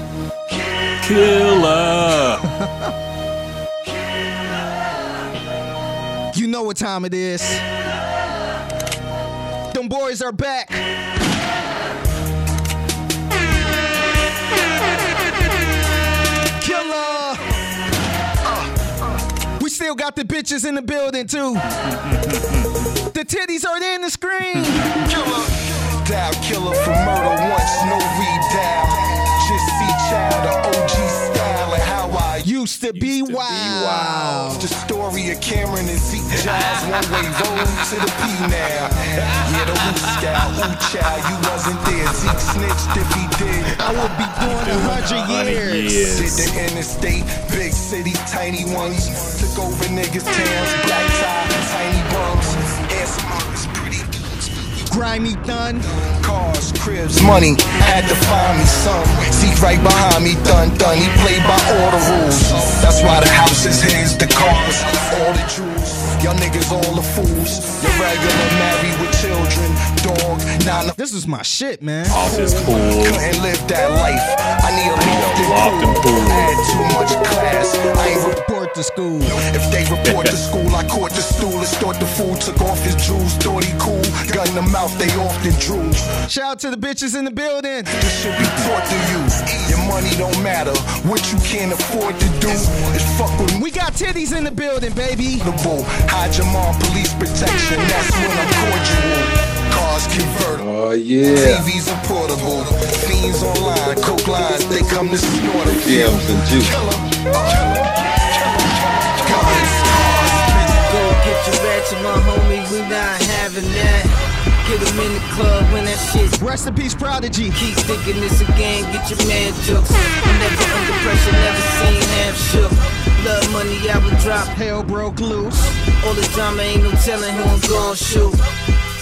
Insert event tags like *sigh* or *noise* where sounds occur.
Killer. *laughs* You know what time it is. Them boys are back. Killer. Uh, we still got the bitches in the building too. *laughs* the titties are in the screen. Killer. Down killer for murder once, no redown. Just see child, the OG style and how I Used to be to be wild. The story of Cameron and Zeke Giles, one way road to the P now. Yeah, the Who Scout, Who Child, you wasn't there. Zeke snitched if he did. I would be doing a hundred years. Did the interstate, big city, tiny ones. Took over niggas' towns, black tie, tiny bums. And some others pretty Grimy done. cars, cribs, money. Had to find me some. See right behind me, done, done. He played by all the rules. That's why the house is his, the cars, all the jewels. Y'all niggas all the fools. You're regular, married with children, dog, nine to This is my shit, man. Off is cool. couldn't live that life. I need a loft and loft pool. pool. I had too much class. I ain't re- Report to school. if they report to school, I caught the stool and start the fool. Took off his jewels, thought he cool. Gun in the mouth, they often drool. Shout out to the bitches in the building. This should be taught to you. Your money don't matter. What you can't afford to do is fuck with We got titties in the building, baby. me. Hide your mom, police protection. That's when I'm cordial. Cars convertible. Oh yeah. TVs are portable. Fiends online, coke lines, they come to snort it. Gems and juice. Your ratchet, my homie, we not having that. Get him in the club when that shit Rest in peace, Prodigy. keep thinking this again, get your man jokes. I'm never under pressure, never seen half shook. Love money, I would drop. Hell broke loose. All the drama ain't no telling who I'm gon' shoot.